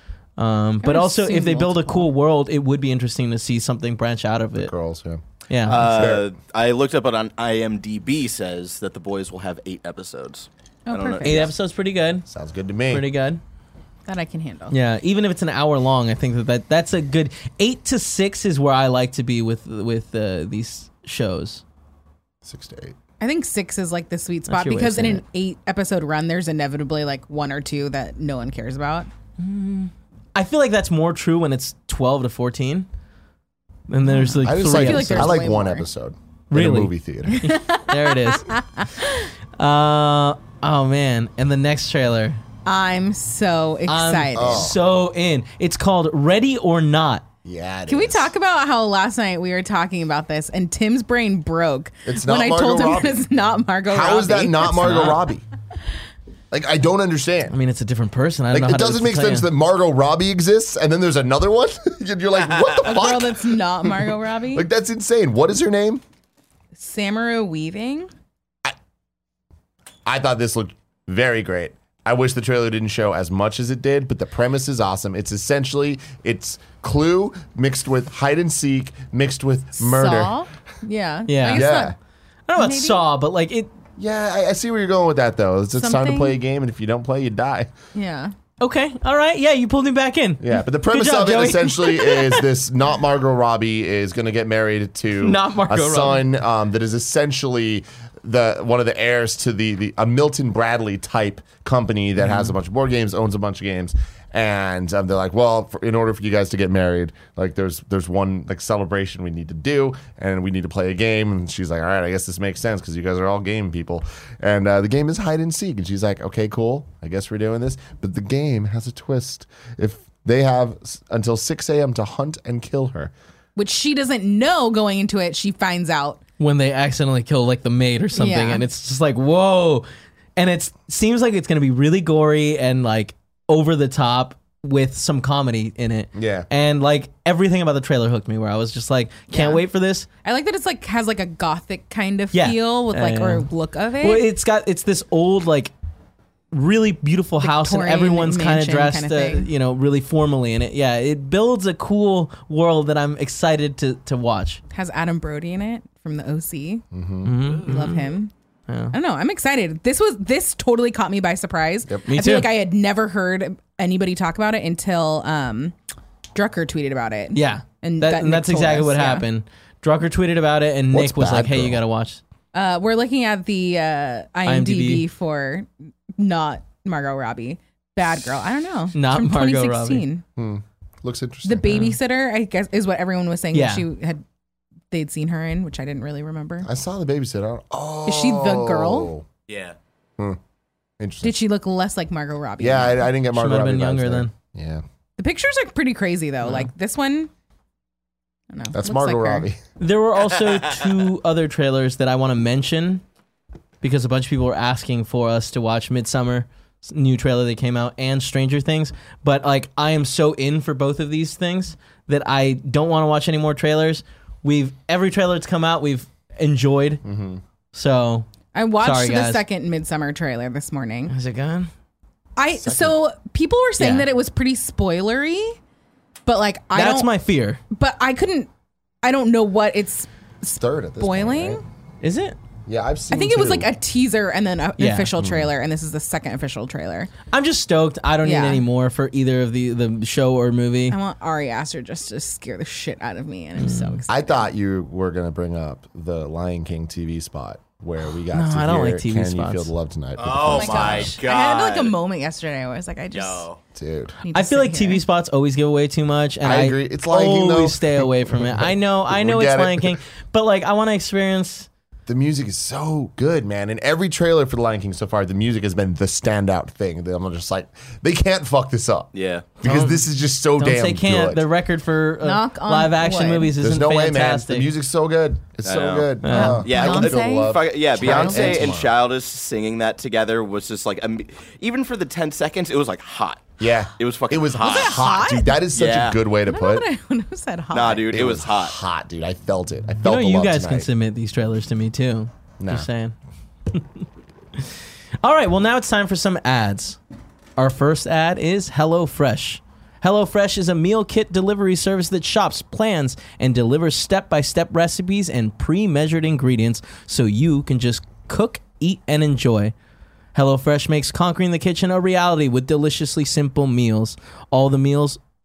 Um, but would also, if assume they build a multiple. cool world, it would be interesting to see something branch out of it. Girls, yeah. Yeah. Uh, I looked up it on IMDb. Says that the boys will have eight episodes. Oh, I don't know. perfect. Eight episodes, pretty good. Sounds good to me. Pretty good. that I can handle. Yeah, even if it's an hour long, I think that, that that's a good eight to six is where I like to be with with uh, these shows. Six to eight. I think six is like the sweet spot your way of because in saying an eight episode run, there's inevitably like one or two that no one cares about. I feel like that's more true when it's twelve to fourteen. And there's like I just three like, I, feel like episodes. there's like way one more. episode. In Really? a movie theater. there it is. Uh, oh man! And the next trailer, I'm so I'm oh. excited. Oh. so in. It's called Ready or Not. yeah. it Can we is. talk about how last night we were talking about this and Tim's brain broke It's when not I Margot told him Robbie. that it's not Margot How is that Robbie. not Margot not. Robbie? Like, I don't understand. I mean, it's a different person. I don't know Like, how it doesn't to make explain sense it. that Margot Robbie exists, and then there's another one. and you're like, what the Girl, fuck? that's not Margot Robbie. Like that's insane. What is her name? Samara Weaving. I thought this looked very great. I wish the trailer didn't show as much as it did, but the premise is awesome. It's essentially it's Clue mixed with hide and seek mixed with murder. Saw? Yeah. Yeah. I guess Yeah. not- I don't know about Maybe. Saw, but like it. Yeah, I, I see where you're going with that though. It's, it's time to Something- play a game, and if you don't play, you die. yeah. Okay, all right, yeah, you pulled me back in. Yeah, but the premise job, of it Joey. essentially is this: not Margot Robbie is going to get married to Not Margot a Robbie. son um, that is essentially the one of the heirs to the, the a Milton Bradley type company that has a bunch of board games, owns a bunch of games, and um, they're like, well, for, in order for you guys to get married, like there's there's one like celebration we need to do, and we need to play a game. And she's like, all right, I guess this makes sense because you guys are all game people, and uh, the game is hide and seek. And she's like, okay, cool, I guess we're doing this, but the game has a twist. If they have s- until 6 a.m. to hunt and kill her. Which she doesn't know going into it. She finds out. When they accidentally kill like the maid or something, Yeah. and it's just like whoa, and it seems like it's gonna be really gory and like over the top with some comedy in it. Yeah. and like everything about the trailer hooked me, where I was just like, can't wait for this. I like that it's like has like a gothic kind of Yeah. feel with Yeah, like yeah. or look of it. Well, it's got it's this old like really beautiful house, and Victorian everyone's kind of mansion dressed, kinda uh, thing. you know, really formally in it. Yeah, it builds a cool world that I'm excited to to watch. has Adam Brody in it from the OC. Mm-hmm. We love him. I don't know. I'm excited. This was this totally caught me by surprise. Me I feel too. like I had never heard anybody talk about it until um, Drucker tweeted about it. Yeah, And That- that Nick that's told exactly us, what yeah. happened. Drucker tweeted about it, and What's Nick was Bad like, "Hey, you Girl? gotta watch." Uh, we're looking at the uh, IMDb, IMDb. for not Margot Robbie. Bad girl. I don't know. Not From Margot 2016. Looks The interesting. babysitter, I guess, is what everyone was saying Yeah. that she had they'd seen her in, which I didn't really remember. I saw the babysitter. Oh, Is she the girl? Yeah. Interesting. Did she look less like Margot Robbie? yeah, I, I didn't get She Margot might have been Robbie vibes younger there. then. Yeah, The pictures are pretty crazy though. Like this one, I don't know. that's Looks Margot like her. Robbie. There were also two other trailers that I want to mention because a bunch of people were asking for us to watch Midsummer new trailer that came out and Stranger Things, but like I am so in for both of these things that I don't want to watch any more trailers. We've every trailer that's come out we've enjoyed. So I watched Sorry, the guys. second Midsummer trailer this morning. is it gone? I so people were saying Yeah. that it was pretty spoilery, but like I That's don't. my fear. but I couldn't. I don't know what it's It's third at this point, spoiling. right? Is it? Yeah, I've seen. I think it was two. like a teaser and then an Yeah. official trailer, and this is the second official trailer. I'm just stoked. I don't need Yeah. any more for either of the the show or movie. I want Ari Aster just to scare the shit out of me, and I'm Mm. so excited. I thought you were gonna bring up the Lion King TV spot where we got. to I don't hear like TV Can spots. You feel the love tonight? for the Oh first my time. god. I had like a moment yesterday where I was like, I just. Yo. dude. need to I feel sit like here. TV spots always give away too much, and I, I agree. It's Lion King, always though. stay away from it. I know, I We know it's get it. Lion King, but like I want to experience. The music is so good, man. In every trailer for The Lion King so far, the music has been the standout thing. That I'm just like, they can't fuck this up. Yeah. Because this is just so Don't damn say can't. good. The record for uh, Knock on live action wood. movies There's isn't no way, fantastic. man. The music's so good. It's I so know. good. Uh, Yeah, I can Beyonce? feel love. Fuck it, yeah, Child Beyonce and tomorrow. Childish singing that together was just like, um, even for the 10 seconds, it was like hot. Yeah, It was fucking It was hot. hot, dude. That is such Yeah. a good way to I don't know put. that I would have said hot. Nah, dude, it, was, hot. hot, dude. I felt it. I you felt know, the you love guys can tonight. submit these trailers to me too. Nah. Just saying. All right, well now it's time for some ads. Our first ad is HelloFresh. HelloFresh is a meal kit delivery service that shops, plans, and delivers step by step recipes and pre measured ingredients so you can just cook, eat, and enjoy. HelloFresh makes conquering the kitchen a reality with deliciously simple meals. All the meals,